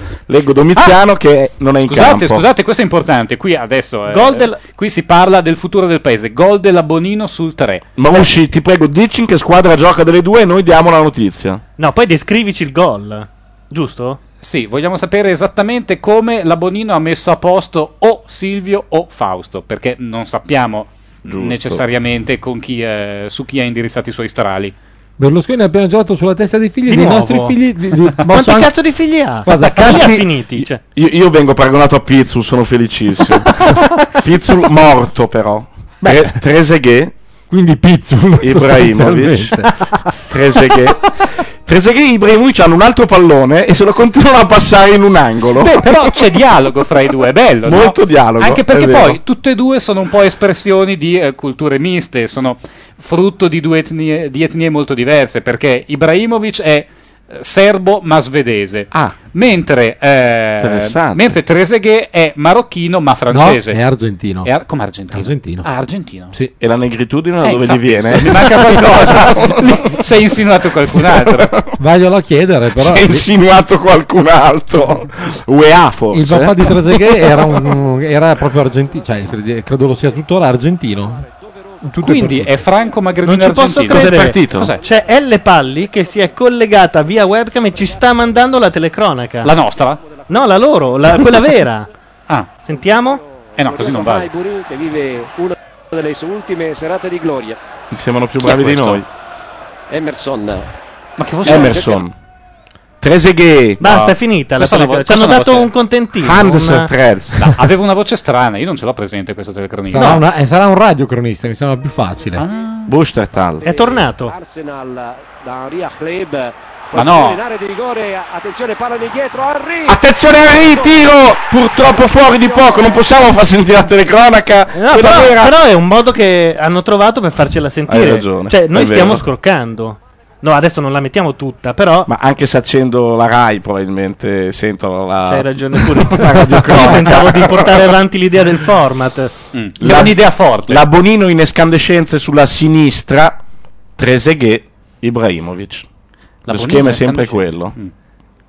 Leggo Domiziano che non è in Scusate, campo. scusate, questo è importante. Qui adesso eh, Gol del- qui si parla del futuro del paese. Gol della Bonino sul 3. Mausci, ti prego, dici in che squadra gioca delle due e noi diamo la notizia. No, poi descrivici il gol, giusto? Sì, vogliamo sapere esattamente come la Bonino ha messo a posto o Silvio o Fausto, perché non sappiamo necessariamente con chi, eh, su chi ha indirizzato i suoi strali. Berlusconi ha appena giocato sulla testa dei figli Di dei nuovo? nostri figli. Di, di- Quanti posso anche- cazzo di figli ha? Guarda, Ma li ha caschi- finiti. Cioè. Io, io vengo paragonato a Pizzul, sono felicissimo. Pizzul morto però. Tre- Trezeguet. Quindi Pizzul. Ibrahimovic. Trezeguet. Trezeguet e Ibrahimovic hanno un altro pallone e se lo continuano a passare in un angolo. Beh, però c'è dialogo fra i due, è bello. no? Molto dialogo. Anche perché è vero. poi tutte e due sono un po' espressioni di eh, culture miste, sono frutto di due etnie, di etnie molto diverse, perché Ibrahimovic è eh, serbo ma svedese, Ah. mentre, eh, Interessante. mentre Trezeguet è marocchino ma No, francese. è argentino. È ar- come argentino? Argentino. Ah, argentino. Sì. E la negritudine da Eh, dove gli infatti, viene? Mi manca qualcosa. Lì Sei insinuato qualcun altro. Vaglielo a chiedere, però. Si è insinuato qualcun altro. UEA forse. Il papà di Trezeguet era, un- era proprio argentino, cioè, credi- credo lo sia tuttora argentino. Tutto e per Quindi tutto. è Franco Magredino Non ci posso argentino. credere. Cos'è? C'è L. Palli che si è collegata via webcam e ci sta mandando la telecronaca. La nostra? No, la loro, la- quella vera. ah. Sentiamo? Eh no, così non Ormai Buru che vive una delle sue ultime serate di gloria. Mi sembrano più Chi è bravi di questo? noi. Emerson. Ma che fosse Emerson. Trezeguet. Basta, è finita la Questa è una telecronaca. vo- Ci questa hanno è dato una un contentino. Hans una- Trels. No, aveva una voce strana, io non ce l'ho presente questa telecronica. sarà, una- eh, sarà un radiocronista, mi sembra più facile. Bustertal. È tornato. Arsenal da Henri Kleb. Ma no. In area di rigore, attenzione, palla di dietro, Henri. Attenzione al ritiro! Purtroppo fuori di poco, non possiamo far sentire la telecronaca. No, Quella però, vera- però è un modo che hanno trovato per farcela sentire. Hai ragione, Cioè, noi è stiamo vero. scroccando. No, adesso non la mettiamo tutta, però. Ma anche se accendo la Rai, probabilmente sento la. C'hai ragione pure. la Ah. radiocronaca. Mm. Tentavo di portare avanti l'idea del format. La- forte. La Bonino in escandescenze sulla sinistra, Trezeguet, Ibrahimovic. La Lo Bonino schema in è sempre escandescenze. Mm. quello.